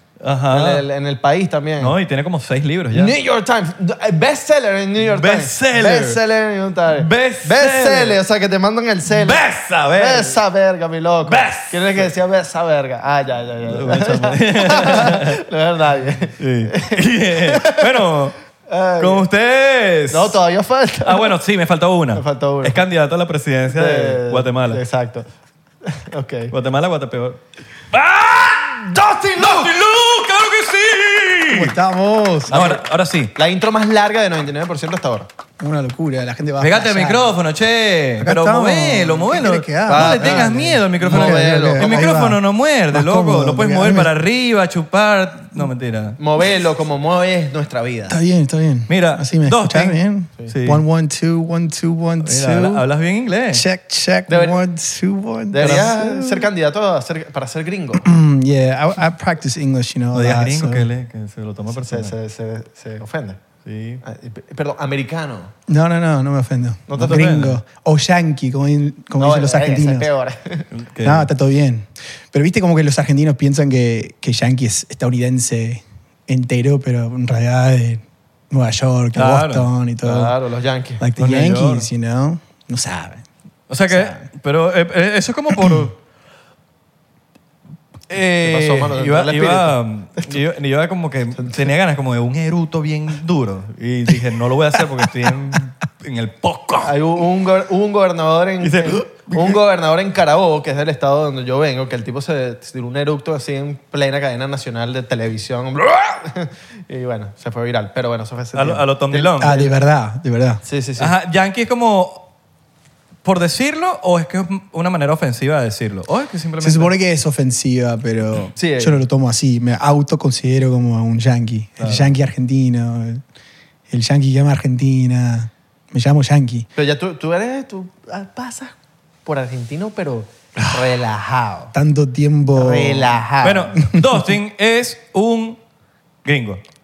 Ajá. En el, en el país también. Ah. No, y tiene como seis libros ya. New York Times. Bestseller en New York Times. Bestseller. Bestseller en New York Times. Bestseller. Bestseller, O sea, que te mandan el cel. ¡Besa, ver! Besa verga, mi loco. Best- ¿Quién es que decía besa verga? Ah, ya, ya, ya. Lo No voy a echar- es nadie. Sí. bueno, Ay. con ustedes. No, todavía falta. Ah, bueno, sí, me faltó una. Me faltó una. Es candidato a la presidencia de, Guatemala. Eh, Exacto. Ok. Guatemala, Guatepeor. ¡Ah! ¡Dustin Lu! ¡Claro que sí! ¿Cómo estamos? Ahora, ahora sí. La intro más larga de 99% hasta ahora. Una locura, la gente va a Pegate el flashear. micrófono, che. Acá Pero estamos. movelo, ¿Qué movelo. quieres que haga? No le Dale. tengas miedo al micrófono. Movelo. El Ahí micrófono va. no muerde, Más loco. cómodo, lo puedes porque a mover mí me- para arriba, chupar. No, mentira. Movelo como mueves nuestra vida. Está bien, está bien. Mira, Así me dos, escuchás ¿eh? bien. Sí. One, one, two, one, two, one, Mira, two. habla- hablas bien inglés. Check, check, Debería- one, two, one, Debería two. ser candidato a ser- para ser gringo. Mm, yeah, I, I practice English, you know. No digas that, gringo so- que, le- que se lo toma se, personal. se, se, se ofende. Sí. Ah, eh, p- Perdón, americano. No, no, no, no me ofendo. No te gringo. O yankee, como, dicen- como No, dicen los eh, ese argentinos. Es peor. Que- No, está todo bien. Pero viste como que los argentinos piensan que, que Yankee es estadounidense entero, pero en realidad de Nueva York, de Claro, Boston y todo. Claro, los yankees. Like the Los New Yankees, you know. No saben. O sea que, pero eh, eh, eso es como por... Eh, ¿Qué pasó, mano? iba, ¿Te entró el iba, iba- iba como que tenía ganas como de un eruto bien duro y dije no lo voy a hacer porque estoy en, en el poco Hay un, un go- un gobernador en, Dice, en- un gobernador en Carabobo, que es del estado donde yo vengo, que el tipo se tiró un eructo así en plena cadena nacional de televisión. y bueno, se fue viral. Pero bueno, eso fue ese a lo, tiempo. a lo Tom Dillon. Ah, de verdad, de verdad. Sí, sí, sí. Ajá, Yankee es como por decirlo o es que es una manera ofensiva de decirlo o es que simplemente Se supone que es ofensiva, pero Sí, eh. yo no lo tomo así. Me autoconsidero como un yankee. El yankee argentino, el, el yankee que ama Argentina. Me llamo yankee. Pero ya tú, tú eres, tú ah, pasas por argentino, pero relajado. Tanto tiempo... Ah. Relajado. Bueno, Dustin es un gringo.